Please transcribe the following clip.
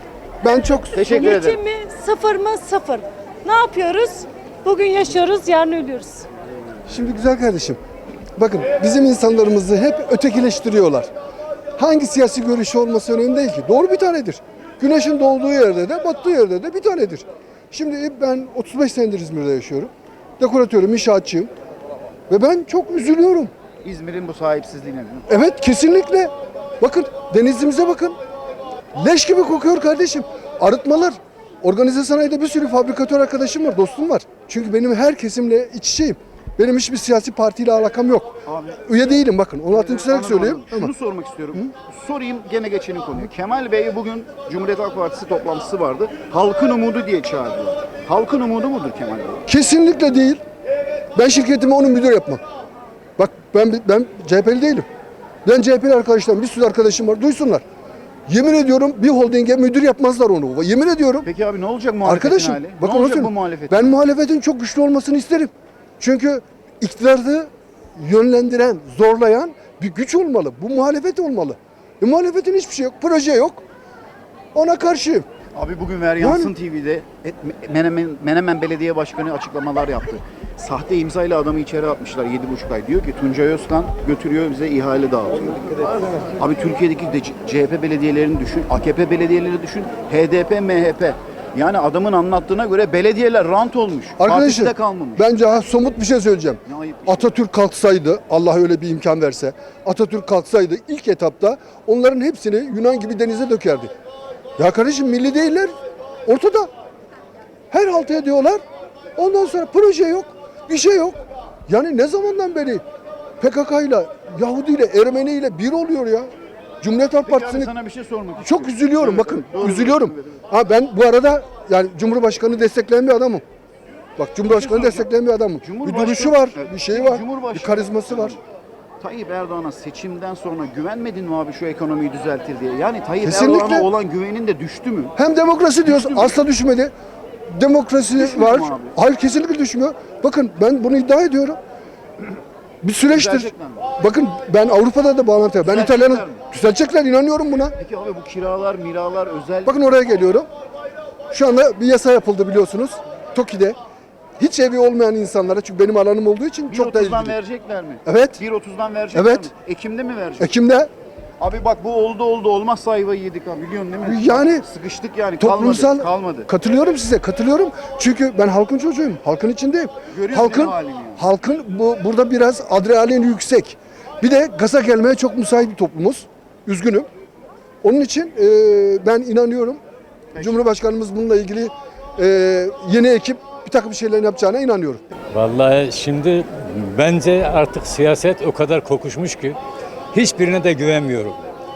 Ben çok Teşekkür ederim. Geçim mi? Sıfır mı? Sıfır. Ne yapıyoruz? Bugün yaşıyoruz, yarın ölüyoruz. Şimdi güzel kardeşim. Bakın bizim insanlarımızı hep ötekileştiriyorlar. Hangi siyasi görüşü olması önemli değil ki. Doğru bir tanedir. Güneşin doğduğu yerde de battığı yerde de bir tanedir. Şimdi ben 35 senedir İzmir'de yaşıyorum. Dekoratörüm, inşaatçıyım. Ve ben çok üzülüyorum. İzmir'in bu sahipsizliğine. değil mi? Evet kesinlikle. Bakın denizimize bakın. Leş gibi kokuyor kardeşim. Arıtmalar. Organize sanayide bir sürü fabrikatör arkadaşım var, dostum var. Çünkü benim her kesimle iç içeyim. Benim hiçbir siyasi partiyle alakam yok. Üye değilim bakın. Onu altını çizerek Anlamadım. söyleyeyim. Şunu Ama sormak istiyorum. Sorayım gene geçenin konuyu. Kemal Bey bugün Cumhuriyet Halk Partisi toplantısı vardı. Halkın umudu diye çağırdılar. Halkın umudu mudur Kemal Bey? kesinlikle değil. Ben şirketime onun müdür yapmam. Bak ben ben CHP'li değilim. Ben CHP'li arkadaşlarım, bir sürü arkadaşım var. Duysunlar. Yemin ediyorum bir holdinge müdür yapmazlar onu. Yemin ediyorum. Peki abi ne olacak muhalefetin Arkadaşım hali? bakın ne onu olacak bu söyleyeyim. muhalefet? Ben muhalefetin çok güçlü olmasını isterim. Çünkü iktidarı yönlendiren, zorlayan bir güç olmalı. Bu muhalefet olmalı. E, muhalefetin hiçbir şey yok, proje yok. Ona karşıyım. Abi bugün Ver Yansın Yani- TV'de Menemen, Menemen Belediye Başkanı açıklamalar yaptı. Sahte imzayla adamı içeri atmışlar 7,5 ay. Diyor ki Tuncay Özkan götürüyor bize ihale dağıtıyor. Abi Türkiye'deki de CHP belediyelerini düşün, AKP belediyeleri düşün, HDP, MHP. Yani adamın anlattığına göre belediyeler rant olmuş. De kalmamış. bence ha, somut bir şey söyleyeceğim. Ne ayıp bir şey. Atatürk kalksaydı, Allah öyle bir imkan verse, Atatürk kalksaydı ilk etapta onların hepsini Yunan gibi denize dökerdi. Ya kardeşim milli değiller, ortada. Her halt ediyorlar. Ondan sonra proje yok, bir şey yok. Yani ne zamandan beri PKK ile, Yahudi ile, Ermeni ile bir oluyor ya. Cumhuriyet Halk Peki abi Partisi'ni sana bir şey sormak istiyorum. çok üzülüyorum Evet, bakın. evet, doğru, üzülüyorum. Ha ben bu arada yani Cumhurbaşkanı destekleyen bir adamım. Bak Cumhurbaşkanı destekleyen bir adamım. Bir Cumhurbaşkanı- duruşu var, bir şeyi var, Cumhurbaşkanı- bir karizması var. Tayyip Erdoğan'a seçimden sonra güvenmedin mi abi şu ekonomiyi düzeltir diye? Yani Tayyip Kesinlikle. Erdoğan'a olan güvenin de düştü mü? Hem demokrasi diyoruz, asla düşmedi. Demokrasi Düşmüyor var. mu abi? Hayır kesinlikle düşmüyor. Bakın ben bunu iddia ediyorum. Bir süreçtir. Mi? Bakın ben Avrupa'da da bağlantı. Ben Düzelecekler İtalyan'ın mi? düzelecekler inanıyorum buna. Peki abi bu kiralar, miralar, özel... Bakın oraya geliyorum. Şu anda bir yasa yapıldı biliyorsunuz. TOKİ'de. Hiç evi olmayan insanlara çünkü benim alanım olduğu için çok da 1.30'dan ilgili. verecekler mi? Evet. 1.30'dan verecekler Evet. mi? Ekim'de mi verecek? Ekim'de Abi bak bu oldu oldu olmazsa ayvayı yedik abi biliyorsun değil mi? Yani Sıkıştık yani toplumsal kalmadı. kalmadı. katılıyorum size katılıyorum çünkü ben halkın çocuğuyum halkın içindeyim Görüyorsun halkın halkın bu burada biraz adrenalin yüksek bir de gaza gelmeye çok müsait bir toplumuz üzgünüm onun için e, ben inanıyorum Cumhurbaşkanımız bununla ilgili e, yeni ekip bir takım şeyler yapacağına inanıyorum. Vallahi şimdi bence artık siyaset o kadar kokuşmuş ki hiçbirine de güvenmiyorum.